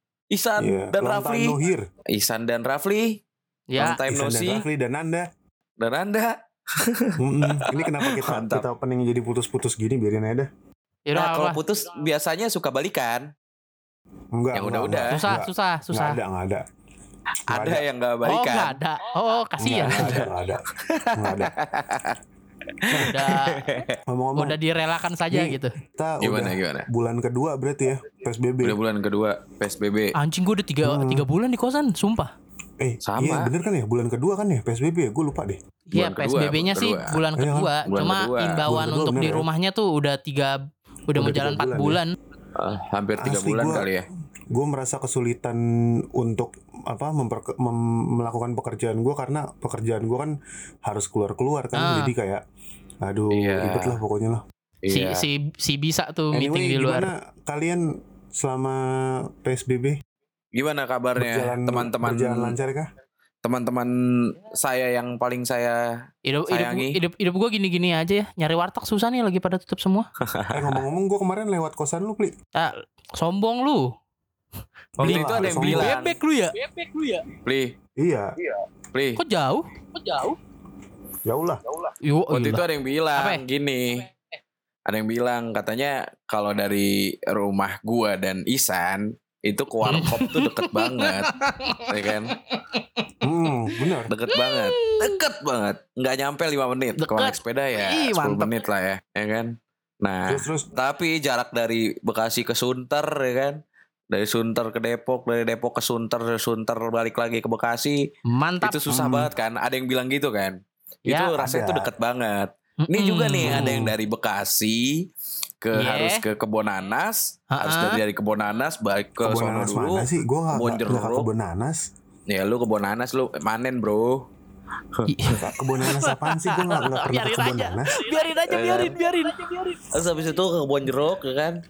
Isan Iya, dan long Rafli. time no here. Isan dan Rafli. Long Ya, time no Isan dan see. Rafli dan Anda. Dan Anda. Mm-mm. Ini kenapa kita Mantap. kita opening jadi putus-putus gini biarin aja dah. ya Nah, kalau putus biasanya suka balikan. Enggak, enggak, udah-udah. enggak, Susah, enggak. susah, susah. Enggak ada, enggak ada. Nggak Ada yang gak Oh, balikan. enggak ada. Oh, kasihan. Enggak ada, enggak ada. Enggak ada. Udah Ngomong-ngomong, udah direlakan saja Nih. gitu. kita Gimana udah gimana? bulan kedua berarti ya PSBB. Udah bulan kedua PSBB. Anjing gue udah tiga, Hmm. tiga bulan di kosan, sumpah. Eh, Sama. iya bener kan ya? Bulan kedua kan ya PSBB ya? Gue lupa deh. Iya, kedua, PSBB-nya sih kedua. bulan Iya, kedua. bulan Cuma kedua. imbauan Bulan kedua untuk bener di ya? rumahnya tuh udah tiga udah Udah mau jalan empat bulan bulan. Ah, hampir tiga Asli bulan gua- kali ya. Gue merasa kesulitan untuk apa memperke- mem- melakukan pekerjaan gue karena pekerjaan gue kan harus keluar-keluar kan. Ah. Jadi kayak aduh Iya. ribet lah pokoknya lah. Si Iya. si si bisa tuh meeting Anyway, di luar. gimana kalian selama PSBB Gimana kabarnya berjalan teman-teman berjalan lancar kah? teman-teman saya yang paling saya Hidup hidup Sayangi. hidup, hidup gue gini-gini aja ya. Nyari warteg susah nih lagi pada tutup semua. eh ngomong-ngomong gue kemarin lewat kosan lu, Pli. Ah, sombong lu. Waktu Beli- itu ada yang beli bilang Bebek lu ya? Pli Iya, Pli Kok jauh? Kok jauh? jauh lah. Yo, waktu itu ada yang bilang Apa ya? gini. Ada yang bilang katanya kalau dari rumah gua dan Isan itu ke warkop tuh deket banget. Ya kan? Hmm, benar. deket banget. Deket banget. Nggak nyampe 5 menit. Kalau Deket. naik sepeda ya Ih, 10 mantep. menit lah ya. Ya kan? Nah Terus terus. tapi jarak dari Bekasi ke Sunter ya kan dari Sunter ke Depok dari Depok ke Sunter dari Sunter balik lagi ke Bekasi Mantap. itu susah Hmm. banget kan ada yang bilang gitu kan Ya, itu rasanya tuh deket banget ini Mm-mm. juga nih ada yang dari Bekasi ke Iya. harus ke Kebon Nanas harus dari dari Kebon Nanas balik ke kebun sono nanas dulu mana sih? Gue gak, gak, gak ke jeruk. kebun nanas. ya lu Kebon Nanas lu manen bro Gak kebun nanas apaan sih? Gue gak, gak pernah ke Biarin kebun aja. nanas. biarin aja, biarin, biarin. terus habis itu ke Kebon Jeruk ya kan